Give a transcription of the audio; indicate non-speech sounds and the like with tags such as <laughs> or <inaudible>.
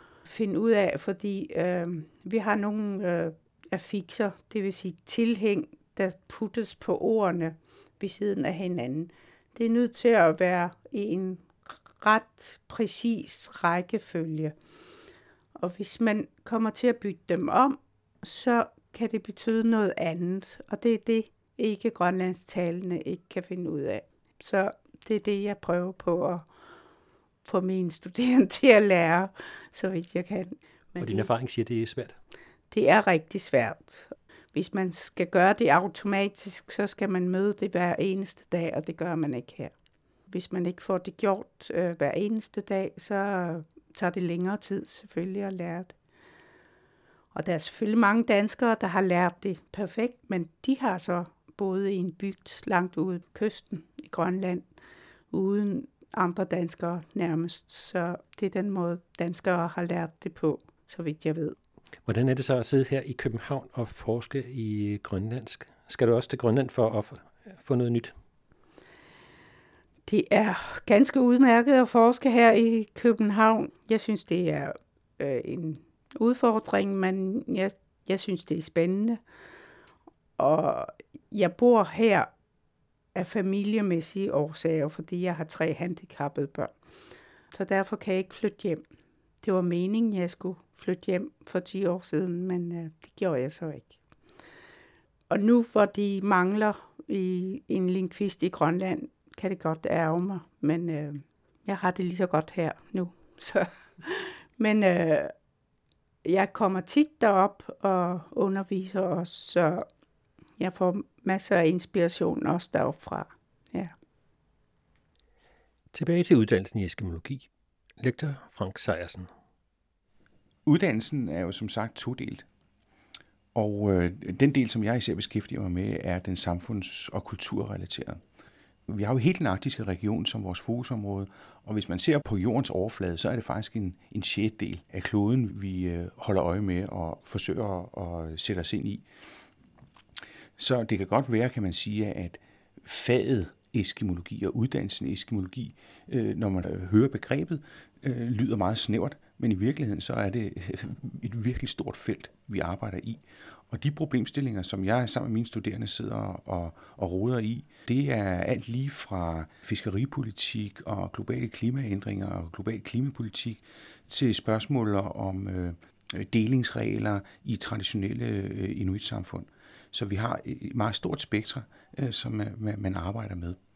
finde ud af, fordi øh, vi har nogle øh, affixer, det vil sige tilhæng, der puttes på ordene ved siden af hinanden. Det er nødt til at være i en ret præcis rækkefølge. Og hvis man kommer til at bytte dem om, så kan det betyde noget andet. Og det er det, ikke grønlandstalende ikke kan finde ud af. Så det er det, jeg prøver på at få mine studerende <laughs> til at lære, så vidt jeg kan. Men og din erfaring siger, at det er svært? Det er rigtig svært. Hvis man skal gøre det automatisk, så skal man møde det hver eneste dag, og det gør man ikke her. Hvis man ikke får det gjort øh, hver eneste dag, så tager det længere tid selvfølgelig at lære det. Og der er selvfølgelig mange danskere, der har lært det perfekt, men de har så boet i en bygd langt ude på kysten i Grønland, uden andre danskere nærmest. Så det er den måde, danskere har lært det på, så vidt jeg ved. Hvordan er det så at sidde her i København og forske i grønlandsk? Skal du også til Grønland for at få noget nyt? Det er ganske udmærket at forske her i København. Jeg synes, det er øh, en udfordring, men jeg, jeg synes, det er spændende. Og jeg bor her af familiemæssige årsager, fordi jeg har tre handicappede børn. Så derfor kan jeg ikke flytte hjem. Det var meningen, jeg skulle flytte hjem for 10 år siden, men øh, det gjorde jeg så ikke. Og nu, hvor de mangler i en lingvist i Grønland, kan det godt ærge mig, men øh, jeg har det lige så godt her nu. <laughs> Så, men øh, jeg kommer tit derop og underviser også, så jeg får masser af inspiration også derfra. Ja. Tilbage til uddannelsen i eskimologi. Lektor Frank Sejersen. Uddannelsen er jo som sagt todelt. Og øh, den del, som jeg især beskæftiger mig med, er den samfunds- og kulturrelaterede. Vi har jo helt den arktiske region som vores fokusområde, og hvis man ser på jordens overflade, så er det faktisk en, en del af kloden, vi øh, holder øje med og forsøger at sætte os ind i. Så det kan godt være, kan man sige, at faget eskimologi og uddannelsen eskimologi, øh, når man øh, hører begrebet, øh, lyder meget snævert, men i virkeligheden så er det øh, et virkelig stort felt, vi arbejder i. Og de problemstillinger, som jeg sammen med mine studerende sidder og, og roder i, det er alt lige fra fiskeripolitik og globale klimaændringer og global klimapolitik til spørgsmål om øh, delingsregler i traditionelle øh, inuitsamfund. Så vi har øh, et meget stort spektrum, øh, som man arbejder med.